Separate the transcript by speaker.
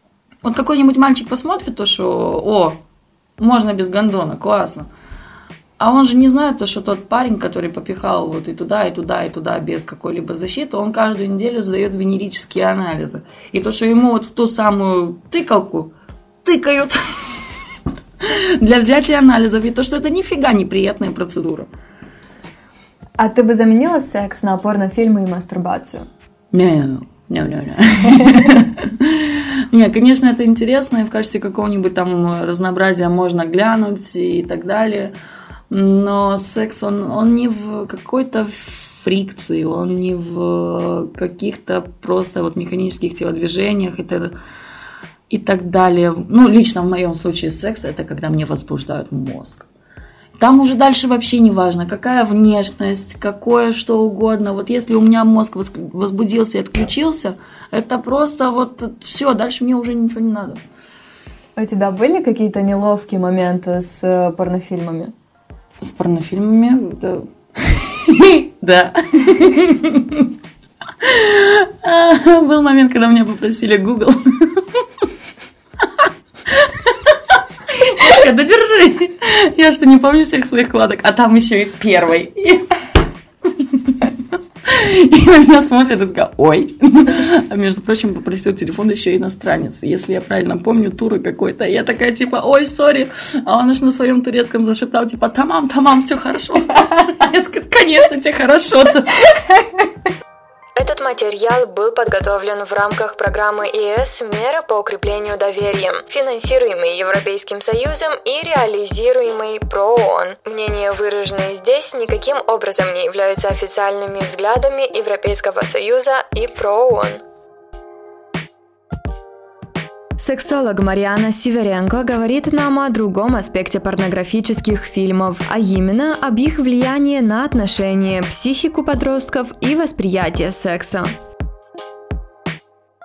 Speaker 1: вот какой-нибудь мальчик посмотрит то, что, о, можно без гондона, классно. А он же не знает то, что тот парень, который попихал вот и туда, и туда, и туда без какой-либо защиты, он каждую неделю сдает венерические анализы. И то, что ему вот в ту самую тыкалку тыкают для взятия анализов, и то, что это нифига неприятная процедура.
Speaker 2: А ты бы заменила секс на порнофильмы и мастурбацию?
Speaker 1: Не, не, не, не. Не, конечно, это интересно, и в качестве какого-нибудь там разнообразия можно глянуть и так далее. Но секс, он, он не в какой-то фрикции, он не в каких-то просто вот механических телодвижениях и и так далее. Ну, лично в моем случае секс это когда мне возбуждают мозг. Там уже дальше вообще не важно, какая внешность, какое что угодно. Вот если у меня мозг возбудился и отключился, это просто вот все, дальше мне уже ничего не надо.
Speaker 2: У тебя были какие-то неловкие моменты с э, порнофильмами?
Speaker 1: С порнофильмами? Да. Да. Был момент, когда меня попросили Google. Да держи. Я что, не помню всех своих вкладок, а там еще и первый. И на меня смотрят и такая, ой. А между прочим, попросил телефон еще иностранец. Если я правильно помню, туры какой-то. Я такая, типа, ой, сори. А он аж на своем турецком зашептал, типа, тамам, тамам, все хорошо. А я такая, конечно, тебе хорошо-то.
Speaker 2: Этот материал был подготовлен в рамках программы ЕС «Мера по укреплению доверия», финансируемой Европейским Союзом и реализируемой ПРООН. Мнения, выраженные здесь, никаким образом не являются официальными взглядами Европейского Союза и ПРООН. Сексолог Мариана Северенко говорит нам о другом аспекте порнографических фильмов, а именно об их влиянии на отношения, психику подростков и восприятие секса.